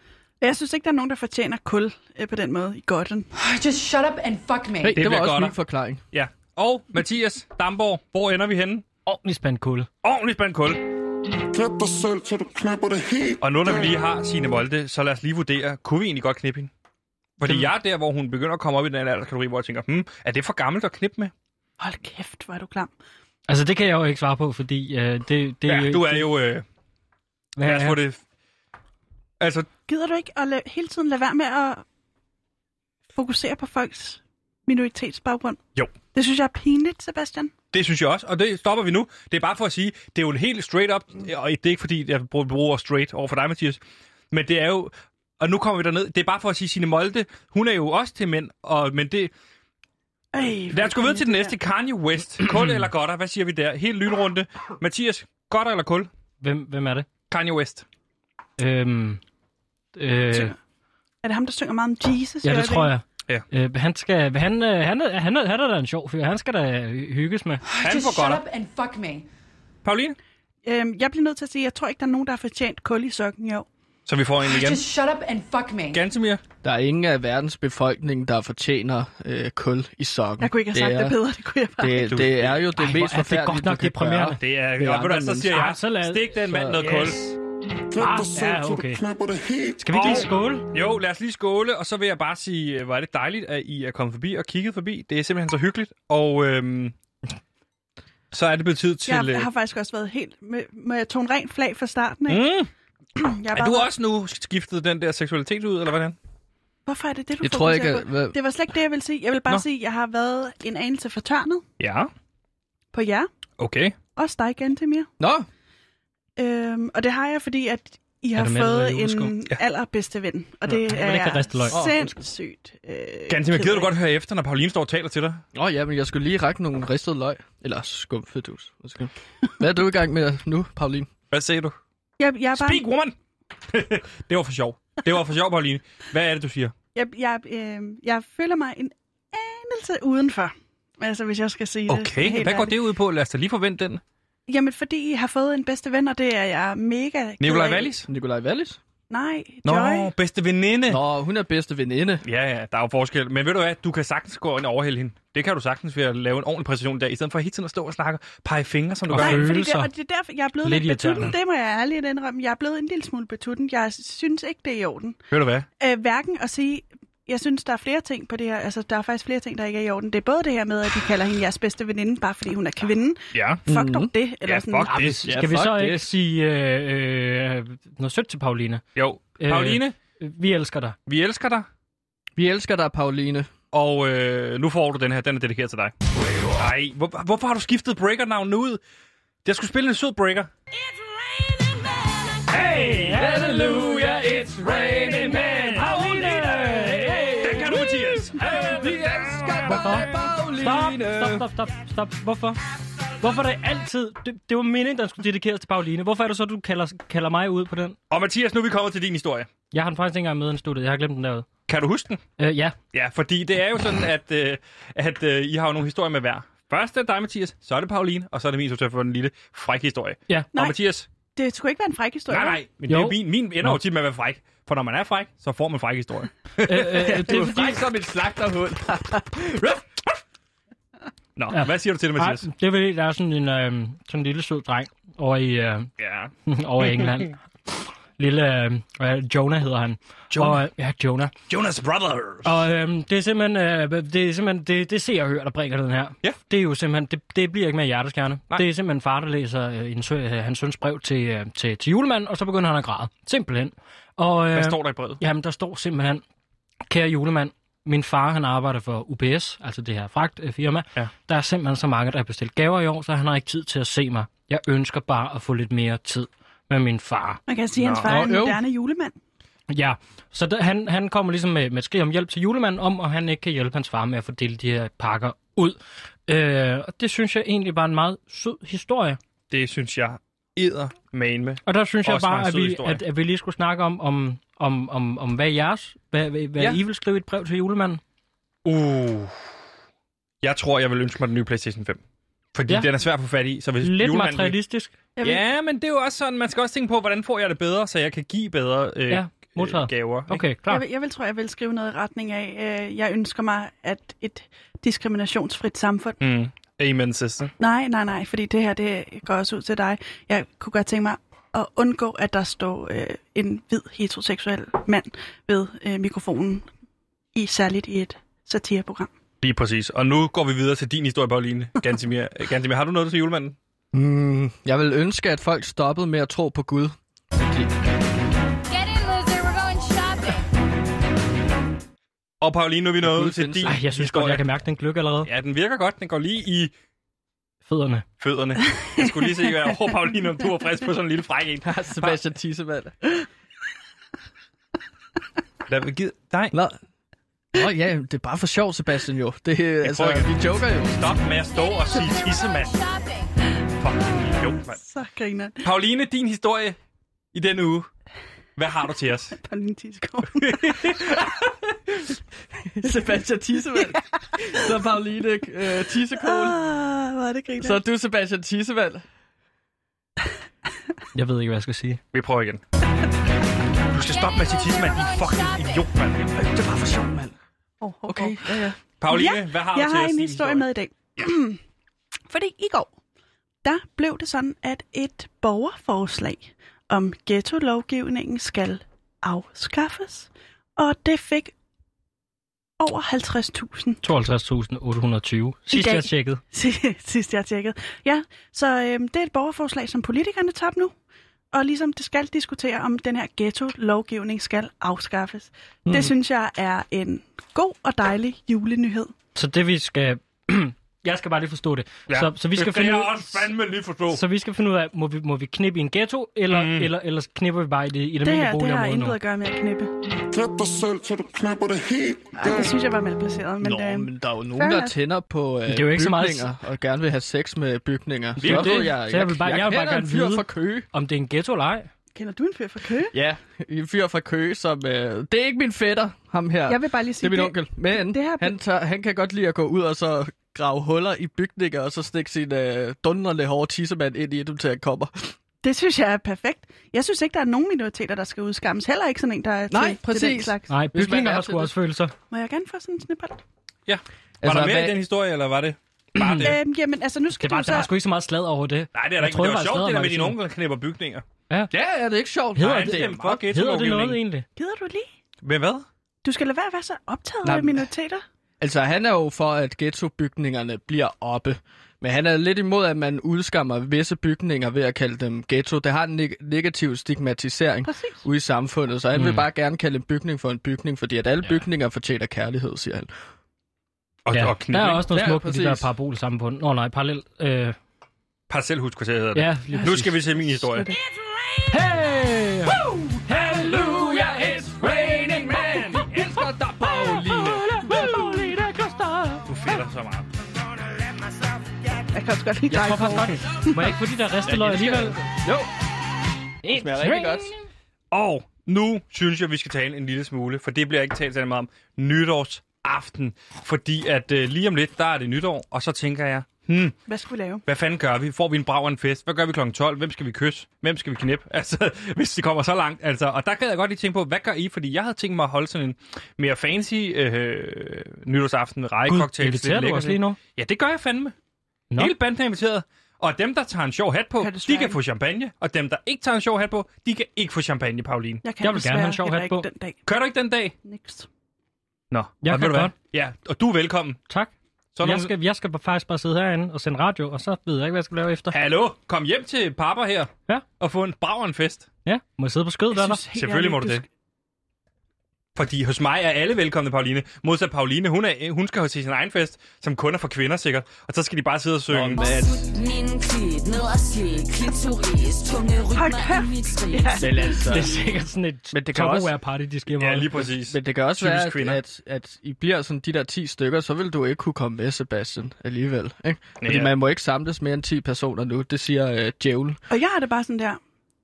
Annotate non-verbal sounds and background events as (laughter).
Jeg synes ikke, der er nogen, der fortjener kul øh, på den måde i godten. Just shut up and fuck me. Hey, det, bliver det var også godt, min da. forklaring. Ja. Og Mathias Damborg, hvor ender vi henne? Ordentlig spændt kul. Ordentligt spændt kul. Klap dig selv, til du klapper det helt. Og nu, når vi lige har sine Molde, så lad os lige vurdere, kunne vi egentlig godt knippe hende? Fordi jeg er der, hvor hun begynder at komme op i den her alderskategori, hvor jeg tænker, hmm, er det for gammelt at knippe med? Hold kæft, hvor er du klam. Altså, det kan jeg jo ikke svare på, fordi øh, det, det... Ja, du er jo... Øh, Hvad lad os er få jeg? det... Altså, Gider du ikke at la- hele tiden lade være med at fokusere på folks minoritetsbaggrund? Jo. Det synes jeg er pinligt, Sebastian. det synes jeg også, og det stopper vi nu. Det er bare for at sige, det er jo en helt straight up, og det er ikke fordi, jeg bruger- bruger straight over for dig, Mathias, men det er jo, og nu kommer vi derned, det er bare for at sige, Signe Molde, hun er jo også til mænd, og, men det, Øj, Lad os gå videre til den næste. Kanye West. Kul eller godter? Hvad siger vi der? Helt lynrunde. Mathias, godter eller kul? Hvem, hvem er det? Kanye West. Øhm, øh, Er det ham, der synger meget om Jesus? i ja, det tror øjeblikket? jeg. Ja. Øh, han, skal, han, øh, han, er- han, er- han er da en sjov fyr. Han skal da hy- hygges med. Han Just får shut godter. up and fuck me. Pauline? Øhm, jeg bliver nødt til at sige, at jeg tror ikke, der er nogen, der har fortjent kul i sokken i år. Så vi får en igen. Just shut up and fuck me. Gantemir? Der er ingen af verdens befolkning, der fortjener øh, kul i sokken. Jeg kunne ikke have sagt det, er- bedre, det kunne jeg bare ikke. Det, det er jo det Ej, hvor er mest det forfærdelige, godt nok du kan deprimerende. gøre Det er- ved og ved du hvad, andre så siger mennesker. jeg, stik den mand noget kul. Ah, ja, okay. Skal vi ikke lige skåle? Jo, lad os lige skåle, og så vil jeg bare sige, øh, hvor er det dejligt, at I er kommet forbi og kigget forbi. Det er simpelthen så hyggeligt, og øhm, så er det blevet tid til... Jeg øh, har faktisk også været helt... Med, må jeg tone rent flag fra starten, ikke? Mm. (clears throat) Jeg har Er bare du været- også nu skiftet den der seksualitet ud, eller hvordan? Hvorfor er det det, du Jeg fokuserer tror ikke, på? at- hvad- Det var slet ikke det, jeg ville sige. Jeg vil bare Nå. Nå. sige, at jeg har været en anelse fortørnet Ja, på jer. okay. Også dig, Gantemir. Nå, Øhm, og det har jeg, fordi at I Er har du med, fået eller er det en ja. allerbedste ven. Og Nå, det man er ikke kan riste løg. Åh, undskyld. sindssygt. Øh, Gantemir, ked gider du af. godt høre efter, når Pauline står og taler til dig? Nå ja, men jeg skulle lige række nogle ristede løg. Eller skumfedus. (laughs) Undskyld. Hvad er du i gang med nu, Pauline? Hvad siger du? Jeg, jeg, er bare, Speak, woman! (laughs) det var for sjov. Det var for sjov, Pauline. Hvad er det, du siger? jeg, jeg, øh, jeg føler mig en anelse udenfor. Altså, hvis jeg skal sige det. sådan Okay, helt hvad går ærligt. det ud på? Lad os da lige forvente den. Jamen, fordi I har fået en bedste ven, og det er jeg mega ked Nikolaj af. Wallis? Nikolaj Wallis? Nej, Nå, Joy. bedste veninde. Nå, hun er bedste veninde. Ja, ja, der er jo forskel. Men ved du hvad, du kan sagtens gå ind og overhælde hende. Det kan du sagtens ved at lave en ordentlig præcision der, i stedet for hele tiden at stå og snakke og pege fingre, som du Og gør. Nej, fordi det, følelser. og det er derfor, jeg er blevet Lidt lidt, lidt betutten. irriterende. Det må jeg ærligt indrømme. Jeg er blevet en lille smule betutten. Jeg synes ikke, det er i orden. Ved du hvad? Øh, hverken at sige, jeg synes, der er flere ting på det her. Altså, der er faktisk flere ting, der ikke er i orden. Det er både det her med, at de kalder hende jeres bedste veninde, bare fordi hun er kvinde. Ja. Fuck dog det. Eller Mm. Ja, sådan. fuck det. Ja, Skal vi så fuck ikke det. sige øh, øh, noget sødt til Pauline? Jo, Øh. Pauline, Vi elsker dig. vi elsker dig, Vi elsker dig, Pauline. og øh, nu får du den her. Den er dedikeret til dig. Nej, hvor, hvorfor har du skiftet breakernavnet ud? Jeg skulle spille en sød breaker. Hallelujah, it's raining man. Pauline! Den kan du, Mathias. Vi elsker Hvorfor? dig, Stop, Pauline. stop, stop, stop, stop. Hvorfor? Hvorfor er det altid... Det, det var meningen, den skulle dedikeres til Pauline. Hvorfor er det så, du kalder, kalder mig ud på den? Og Mathias, nu er vi kommet til din historie. Jeg har den faktisk ikke engang med i studiet. Jeg har glemt den derude. Kan du huske den? Øh, ja. Ja, fordi det er (laughs) jo sådan, at, øh, at øh, I har jo nogle historier med hver. Først er det dig, Mathias, så er det Pauline, og så er det min, som for den lille fræk historie. Ja. Og Nej. Mathias, Det skulle ikke være en fræk historie. nej, nej, men det er Jo. jo min, min ender jo Nå. tit med at være fræk. For når man er fræk, så får man fræk historie. (laughs) Øh, øh, (laughs) det er fordi... som et (laughs) slagterhul. Nå, ja. Ja. hvad siger du til det, Nej, Mathias? det er fordi, der er sådan en, øh, sådan en lille sød dreng over i, øh, Ja. (laughs) over i (laughs) England. Lille øh, øh, Jonah hedder han. Jonah. Og, øh, ja, Jonah. Jonas Brothers. Og øhm, det er simpelthen, øh, det, er simpelthen det, det ser og hører, der bringer den her. Ja. Det er jo simpelthen, det, det bliver ikke mere hjerteskærende. Nej. Det er simpelthen far, der læser øh, en sø, øh, hans søns brev til, øh, til, til julemanden, og så begynder han at græde. Simpelthen. Og, øh, Hvad står der i brevet? Jamen, der står simpelthen, kære julemand, min far han arbejder for UPS, altså det her fragtfirma. Ja. Der er simpelthen så mange, der har bestilt gaver i år, så han har ikke tid til at se mig. Jeg ønsker bare at få lidt mere tid med min far. Man kan sige, at hans Nå. far er en Nå, øv. moderne julemand. Ja, så der, han, han kommer ligesom med, med et skrig om hjælp til julemanden om, og han ikke kan hjælpe hans far med at fordele de her pakker ud. Øh, og det synes jeg egentlig var en meget sød historie. Det synes jeg æder man med. Og der synes jeg Også var en bare, at sød vi, historie. at, at vi lige skulle snakke om, om, om, om, om hvad jeres, hvad, hvad, hvad Ja. I vil skrive i et brev til julemanden. Uh. Jeg tror, jeg vil ønske mig den nye PlayStation 5. Fordi Ja. ja. den er svær at få fat i, så hvis Lidt julemanden vil- materialistisk. Jeg ved- Ja, men det er jo også sådan, man skal også tænke på, hvordan får jeg det bedre, så jeg kan give bedre øh, Ja, ja, modtaget. øh, gaver. ikke? Okay, Jeg, klar. vil, jeg vil tror, jeg vil skrive noget i retning af, øh, jeg ønsker mig, at et diskriminationsfrit samfund. Mm. Amen, sister. Nej, nej, nej, fordi det her, det går også ud til dig. Jeg kunne godt tænke mig at undgå, at der står øh, en hvid heteroseksuel mand ved øh, mikrofonen, i særligt i et satireprogram. Lige præcis. Og nu går vi videre til din historie, Pauline. Gantimir, (laughs) Øh, Gantimir har du noget til julemanden? Mm, jeg vil ønske, at folk stoppede med at tro på (laughs) Gud. Get in, loser. We're going shopping. Og Pauline, nu er vi Gud nået til findes. din Ej, jeg synes godt, jeg kan mærke den gløk allerede. Ja, den virker godt. Den går lige i Fødderne. fødderne. Jeg skulle lige se, hvad oh, Pauline, om du var frisk på sådan en lille fræk en. Sebastian Tissemand. Lad mig give... Nej, Nå. Nå ja, det er bare for sjov, Sebastian jo. Det, er, altså, prøver ikke. vi joker jo. stop med at stå og sige tissemand. Shopping. Fuck, idiot, mand. Så griner Pauline, din historie i denne uge. Hvad har du til os? Pauline Tisgaard. (laughs) Sebastian Tissemand. Så er Pauline øh, Tissekål. Ah, hvor er det griner. Så er du Sebastian Tissemand. Jeg ved ikke, hvad jeg skal sige. Vi prøver igen. Du skal stoppe med at sige tisse, mand. Din fucking idiot, mand. Det er bare for sjov, mand. Oh, okay. Ja, ja. Pauline, ja, hvad har du jeg til har os, en din historie med i dag. (clears throat) Ja. Fordi i går, der blev det sådan, at et borgerforslag om ghetto-lovgivningen skal afskaffes, og det fik over 50.000 52.820. Sidst dag. jeg tjekkede. (laughs) sidst jeg tjekkede. Ja, så øhm, det er et borgerforslag, som politikerne tager op nu. Og ligesom det skal diskutere, om den her ghetto-lovgivning skal afskaffes. Mm. Mhm. Det synes jeg er en god og dejlig julenyhed. Så det vi skal... (clears throat) jeg skal bare lige forstå det. Ja. Så, så vi skal det finde kan ud... jeg også fandme lige forstå. Så vi skal finde ud af, må vi, må vi knippe i en ghetto, eller, mm. eller, eller knipper vi bare i det, i det, Det almindelige her det har boligområde nu? intet at gøre med at knippe. Klap dig selv, til du klipper det helt. Ej, det synes jeg var malplaceret. Men, Nå, øh, men der er jo fair nogen, der enough. tænder på øh, Men det er jo ikke så meget- bygninger, og gerne vil have sex med bygninger. Det er jo Så det. Så jeg vil bare- jeg vil bare kender gerne en fyr vide- fra Køge. Om det er en ghetto eller ej? Kender du en fyr fra Køge? Ja, en fyr fra Køge, som... Øh, det er ikke min fætter, ham her. Jeg vil bare lige sige, det er min det- onkel. Men det her... han, tør, han kan godt lide at gå ud og så grave huller i bygninger, og så stikke sin øh, dundrende hårde tissemand ind i dem, til han kommer. Det synes jeg er perfekt. Jeg synes ikke, der er nogen minoriteter, der skal udskammes. Heller ikke sådan en, der er Nej, til, til den præcis. slags. Nej, Hvis man bygninger er har til sgu det. også følelser. Må jeg gerne få sådan en snibbold? Var Altså, der mere hvad- i den historie, eller var det (clears throat) bare det? Øhm, jamen, altså nu skal Det var, du der var så... sgu ikke så meget slad over det. Nej, det er da Jeg ikke. troede, men Det var der var sjovt, det der sladder, med din Martin. onkel, der knæpper bygninger. Ja. Ja, ja, det er ikke sjovt. Hedder Nej, det- er Fuck meget- Hedder det noget ghetto-lovgivning. egentlig? Gider du lige? Men hvad? Du skal lade være at være så optaget Nej, af men- minoriteter. Altså, han er jo for, at ghettobygningerne bliver oppe. Men han er lidt imod, at man udskammer visse bygninger ved at kalde dem ghetto. Det har en neg- negativ stigmatisering Præcis. ude i samfundet, så han mm. vil Mm. bare gerne kalde en bygning for en bygning, fordi at alle ja. bygninger fortjener kærlighed, siger han. Og, Ja, og der er knæpning. også noget Ja, smukt i de der præcis. parabolsamfund. Nå nej, parallelt. Øh, Parcelhuskvarteret hedder det. Ja, lige nu præcis. skal vi til min historie. hey! Hallelujah, it's raining man! Vi elsker dig, Pauline! Du fedter så meget. Jeg kan også godt lide Jeg dig. tror faktisk godt, må jeg ikke få de der risteløg alligevel? Jo, det smager rigtig godt. Og nu synes jeg, vi skal tale en lille smule, for det bliver ikke talt særlig meget om, nytårsaften. Fordi at øh, lige om lidt, der er det nytår, og så tænker jeg, hmm, Hvad skal vi lave? hvad fanden gør vi? Får vi en brav og en fest? Hvad gør vi kl. 12? Hvem skal vi kysse? Hvem skal vi knæppe? (laughs) Altså, hvis det kommer så langt. Altså, og der kan jeg godt lige tænke på, hvad gør I? Fordi jeg havde tænkt mig at holde sådan en mere fancy øh, nytårsaften med Gud, rækkecocktails. inviterer du os lige nu? Ja, det gør jeg fandme. Nå. Hele banden er inviteret. Og dem, der tager en sjov hat på, Kan de desværre kan ikke. få champagne. Og dem, der ikke tager en sjov hat på, de kan ikke få champagne, Pauline. Jeg kan Jeg vil gerne have en desværre sjov heller hat ikke på. den dag. Kører du ikke den dag? Next. Nå, Jeg og kan ved du hvad? godt. Ja, og du er velkommen. Tak. Så Jeg er nogen... skal, jeg skal faktisk bare sidde herinde og sende radio, og så ved jeg ikke, hvad jeg skal lave efter. Hallo, kom hjem til papper her Ja. og få en braverenfest. Ja, må jeg sidde på skødet, Jeg eller? synes helt Selvfølgelig må du ærligt, det. Fordi hos mig er alle velkomne, Pauline. Modsat Pauline, hun, er, hun skal til sin egen fest, som kun er for kvinder sikkert. Og så skal de bare sidde og synge. Nå, Min klit, ned og slik, klitoris, tunge Hold rytmer i kæft. mit Ja. skridt. Men altså, Det er sikkert sådan et Men det det kan også- party, de skal ja, lige præcis. men det kan også Typisk være, at, kvinder. at, at I bliver sådan de der 10 stykker, så vil du ikke kunne komme med, Sebastian, alligevel. Ikke? Fordi Ja. man må ikke samles mere end 10 personer nu, det siger øh, djævlen. Og jeg har det bare sådan der,